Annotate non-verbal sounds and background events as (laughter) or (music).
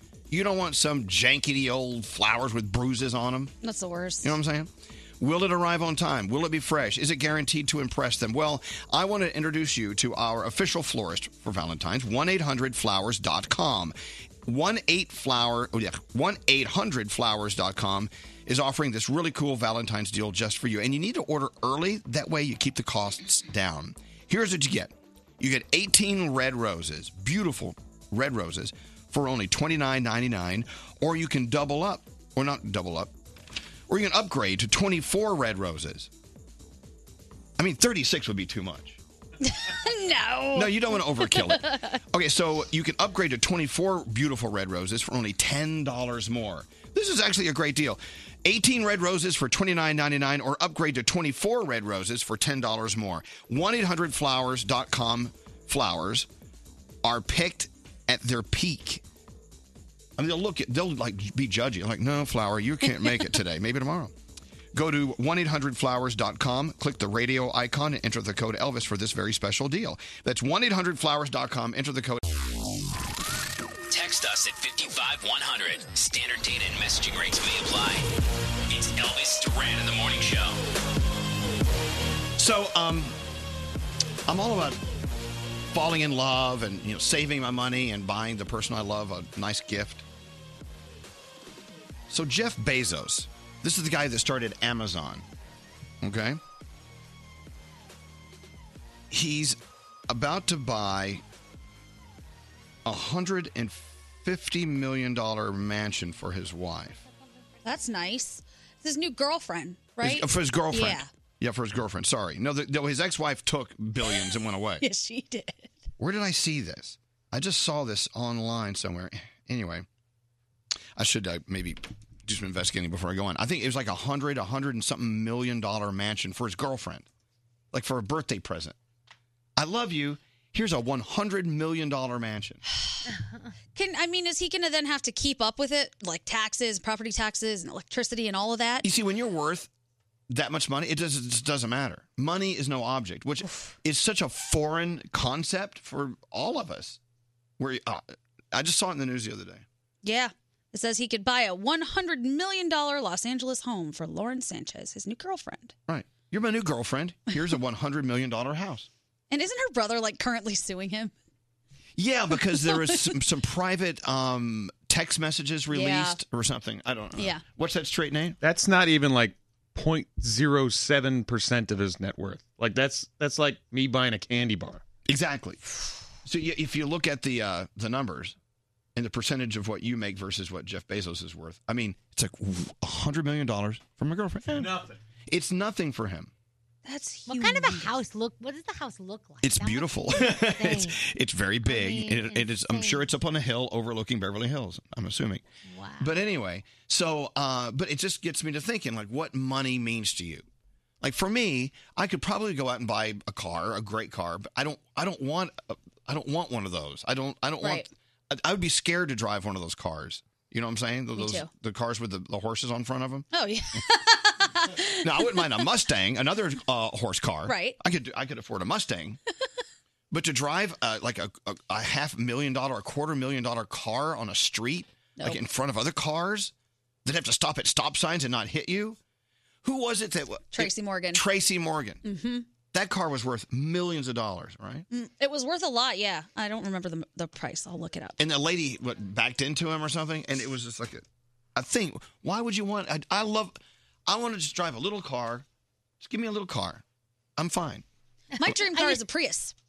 You don't want some jankety old flowers with bruises on them. That's the worst. You know what I'm saying? Will it arrive on time? Will it be fresh? Is it guaranteed to impress them? Well, I want to introduce you to our official florist for Valentine's, 1-800-Flowers.com. 1-8-Flower, oh yeah, 1-800-Flowers.com is offering this really cool Valentine's deal just for you. And you need to order early. That way you keep the costs down. Here's what you get. You get 18 red roses, beautiful red roses, for only $29.99. Or you can double up, or not double up, or you can upgrade to 24 red roses. I mean, 36 would be too much. (laughs) no. No, you don't want to overkill it. Okay, so you can upgrade to 24 beautiful red roses for only $10 more. This is actually a great deal. 18 red roses for $29.99 or upgrade to 24 red roses for $10 more. 1-800-Flowers.com flowers are picked at their peak. I mean, they'll look at, they'll like be judgy. Like, no, flower, you can't make it today. Maybe tomorrow. Go to 1-800-Flowers.com, click the radio icon, and enter the code Elvis for this very special deal. That's 1-800-Flowers.com, enter the code. Text us at 55100. Standard data and messaging rates may apply. It's Elvis Duran in the morning show. So, um, I'm all about falling in love and, you know, saving my money and buying the person I love a nice gift. So, Jeff Bezos, this is the guy that started Amazon, okay? He's about to buy a $150 million mansion for his wife. (laughs) That's nice. It's his new girlfriend, right? His- uh, for his girlfriend. Yeah. Yeah, for his girlfriend. Sorry. No, the, no his ex wife took billions and went away. Yes, she did. Where did I see this? I just saw this online somewhere. (sighs) Anyway, I should uh, maybe do some investigating before I go on. I think it was like a hundred, a hundred and something million dollar mansion for his girlfriend, like for a birthday present. I love you. Here's a one hundred million dollar mansion. (sighs) Can I mean, is he going to then have to keep up with it, like taxes, property taxes, and electricity, and all of that? You see, when you're worth that much money, it doesn't it just doesn't matter. Money is no object, which is such a foreign concept for all of us. Where uh, I just saw it in the news the other day. Yeah. It says he could buy a $100 million Los Angeles home for Lauren Sanchez, his new girlfriend. Right. You're my new girlfriend. Here's a $100 million house. And isn't her brother like currently suing him? Yeah, because there (laughs) was some, some private um, text messages released or something. I don't know. Yeah. What's that straight name? That's not even like 0.07% of his net worth. Like that's that's like me buying a candy bar. Exactly. So y- if you look at the uh, the numbers and the percentage of what you make versus what Jeff Bezos is worth, I mean, it's like $100 million from a girlfriend. Eh, Nothing. It's nothing for him. That's what kind of a house look? What does the house look like? It's beautiful. (laughs) (laughs) it's it's very big. mean, it, it is. I'm insane. sure it's up on a hill overlooking Beverly Hills. I'm assuming. Wow. But anyway, so uh, but it just gets me to thinking like what money means to you. Like for me, I could probably go out and buy a car, a great car, but I don't. I don't want. a- I don't want one of those. I don't. I don't Right. want. I, I would be scared to drive one of those cars. You know what I'm saying? Me Those too. the cars with the, the horses on front of them. Oh yeah. No, I wouldn't mind a Mustang, another uh, horse car. Right. I could I could afford a (laughs) Mustang. but to drive uh, like a, a, a half million dollar, a quarter million dollar car on a street, like Nope. in front of other cars, that have to stop at stop signs and not hit you. Who was it that wa- Tracy Morgan. Tracy Morgan. hmm That car was worth millions of dollars, right? Mm, It was worth a lot. Yeah. I don't remember the the price. I'll look it up. And the lady what, backed into him or something, and it was just like a, a thing. Why would you want? I, I love. I want to just drive a little car. Just give me a little car. I'm fine. My dream car is a Prius.